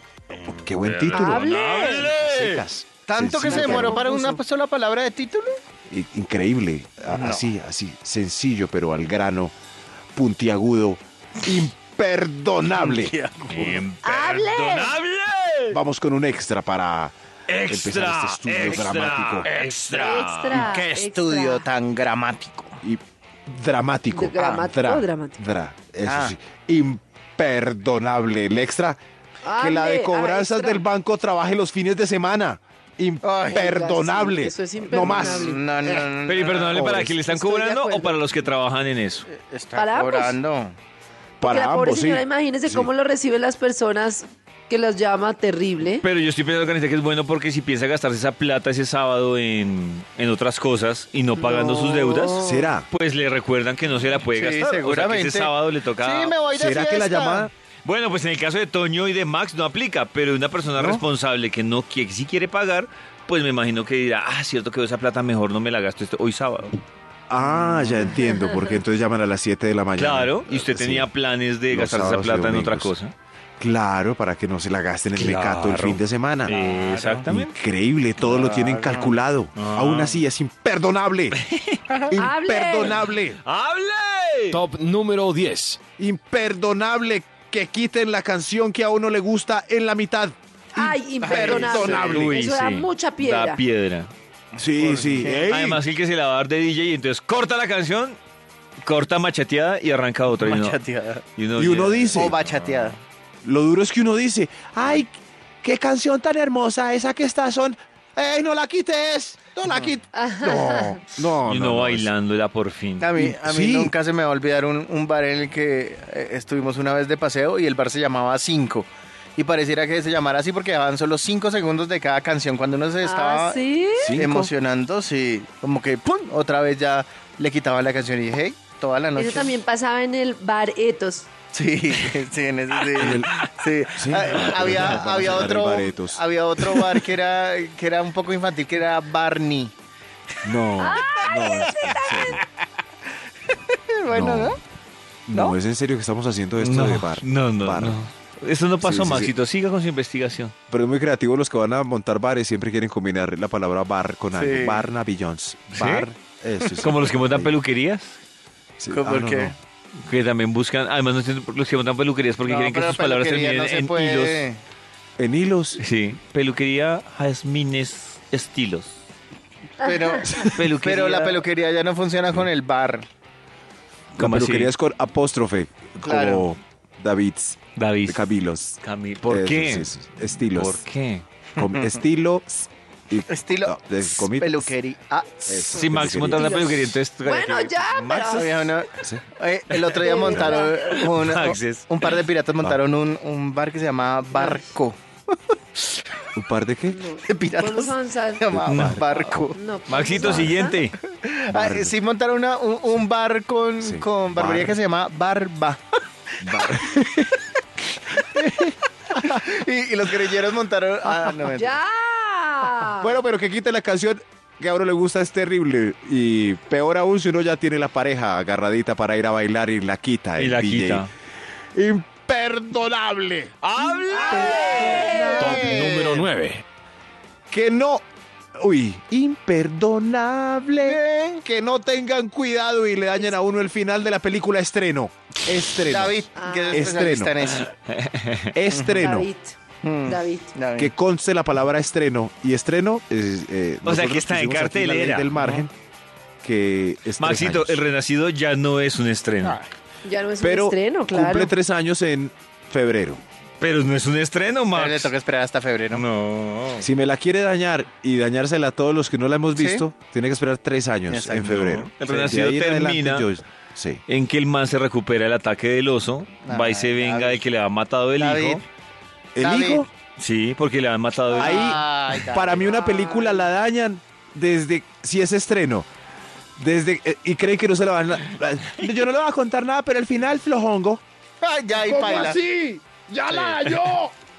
Mm, Qué buen título. Secas. ¿Tanto que se Sencillo. demoró para una sola palabra de título? I- Increíble. A- Así, así. Sencillo, pero al grano. Puntiagudo. Imperdonable. ¡Imperdonable! Vamos con un extra para Extra, empezar este estudio extra, dramático. extra. Extra. Mm, ¿Qué extra. estudio tan gramático? y dramático. De- dramático, dra- dramático. dra- eso Ah. sí. Imperdonable. El extra. que la Ale, de ah, cobranzas extra. del banco trabaje los fines de semana. Imperdonable. Oiga, sí, eso es no más. imperdonable. No, no, no. Pero imperdonable para Pobres. quien le están Estoy de cobrando o acuerdo. para los que trabajan en eso. Está Para ambos. cobrando. Porque Para la pobre ambos, sí. señora, imagínese Sí. cómo lo reciben las personas que las llama terrible. Pero yo estoy pensando que dice que es bueno porque si piensa gastarse esa plata ese sábado en, en otras cosas y no pagando No. sus deudas, ¿Será? pues le recuerdan que no se la puede Sí, gastar. O sea, que seguramente. ese sábado le toca. Sí, me voy de ¿Será que la fiesta. llamada? Bueno, pues en el caso de Toño y de Max no aplica, pero una persona ¿No? responsable que no que sí quiere pagar, pues me imagino que dirá, ah, cierto que esa plata mejor no me la gasto este- hoy sábado. Ah, ya entiendo, porque entonces llaman a las 7 de la mañana. Claro, y usted Sí. tenía planes de Los gastar esa sábados y plata en otra domingos. cosa. Claro, para que no se la gasten en el mecato el Claro. fin de semana. Eh, Exactamente. Increíble, todo lo tienen calculado. Ah. Aún así es imperdonable. imperdonable. ¡Hable! Top número 10. Imperdonable que quiten la canción que a uno le gusta en la mitad. Ay, imperdonable. Imperdonable. Uy, Eso da sí. mucha piedra. Da piedra. Sí, sí. ey. Además, el que se la va a dar de DJ, entonces corta la canción, corta machateada y arranca otra. y uno- Bachateada. Y uno, Y uno dice, Oh, O Oh, bachateada. lo duro es que uno dice, ay, qué canción tan hermosa esa que está son. ¡Ey, no la quites! ¡No la quites! No, no, Y no, uno no, es- bailando la por fin. A mí, a mí Sí. nunca se me va a olvidar un, un bar en el que eh, estuvimos una vez de paseo y el bar se llamaba Cinco. Y pareciera que se llamara así porque daban solo cinco segundos de cada canción. Cuando uno se estaba ¿Ah, sí? Cinco. emocionando, sí, como que ¡pum! Otra vez ya le quitaban la canción y dije, hey, toda la noche. Eso también pasaba en el bar Etos. Sí, sí, en ese sí. Sí. Sí. Ah, Ya, había, vamos había a dar otro, baretos. había otro bar que era, que era un poco infantil, que era Barney. No, no, es Bueno, No. ¿no? no, es en serio que estamos haciendo esto no, de bar. no, no, bar. no. Eso no Sí, pasó, sí, sí. Maxito. Siga con su investigación. Pero es muy creativo los que van a montar bares siempre quieren combinar la palabra bar con algo. Sí. Bar Navillones. ¿Sí? Bar. eso, sí. Como los que montan Ahí. peluquerías, Sí. ¿Cómo Ah, por no, qué? no. que también buscan. Además, no entiendo por qué los que montan peluquerías porque No, quieren que pero sus palabras peluquería terminen no se en puede. hilos. En hilos. Sí, peluquería Jazmines Estilos. Pero, Peluquería- pero la peluquería ya no funciona con el bar. La ¿Cómo así? peluquería es con apóstrofe. Claro. Como David David. Cabilos. Cami- ¿Por Eso, qué? Eh, sí, sí. Estilos. ¿Por qué? Com- estilo. y- Estilo no, es comi- peluquería. Ah, Eso, Si Max peluquería. monta una Dios. peluquería, entonces. Bueno, ya, Max, pero- había uno- Sí. eh, el otro día montaron un, Max es- un par de piratas montaron un, un bar que se llamaba Barco. ¿Un par de qué? De piratas. Vamos a avanzar. Se llamaba No. Barco. No, Maxito, siguiente. Ah, eh, sí montaron una- un, un bar con, Sí. con barbería Bar. que se llamaba Barba. Bar. y, y los guerrilleros montaron... Ah, no, mentira. ¡Ya! Bueno, pero que quite la canción que a uno le gusta es terrible. Y peor aún si uno ya tiene la pareja agarradita para ir a bailar y la quita. Y el la DJ. quita. Imperdonable. Top número 9. Que no. Uy, ¿Eh? imperdonable. Que no tengan cuidado y le dañen a uno el final de la película estreno. Estreno. David, que es especialista en eso. Estreno. David. Mm. David. David. Que conste la palabra estreno. Y estreno es. eh, O sea, nosotros que está en pusimos aquí la ley cartelera. del margen. Que es tres Maxito, años. el renacido ya no es un Ah. estreno. Ya no es Pero un estreno, claro. cumple tres años en febrero. Pero no es un estreno, Max. Le toca esperar hasta febrero. No. Si me la quiere dañar y dañársela a todos los que no la hemos Sí. visto, tiene que esperar tres años Exacto. en febrero. El De renacido ahí en adelante termina. yo- sí. En que el man se recupera el ataque del oso, Ah, va y se venga David. del que le ha matado el David. hijo. El David. hijo, Sí, porque le han matado el Ahí, Ay, David. para mí una película la dañan desde, si es estreno, desde, eh, y creen que no se la van a... Yo no le voy a contar nada, pero el final flojongo. Ay, ya, y paila. así? ¡Ya la dañó!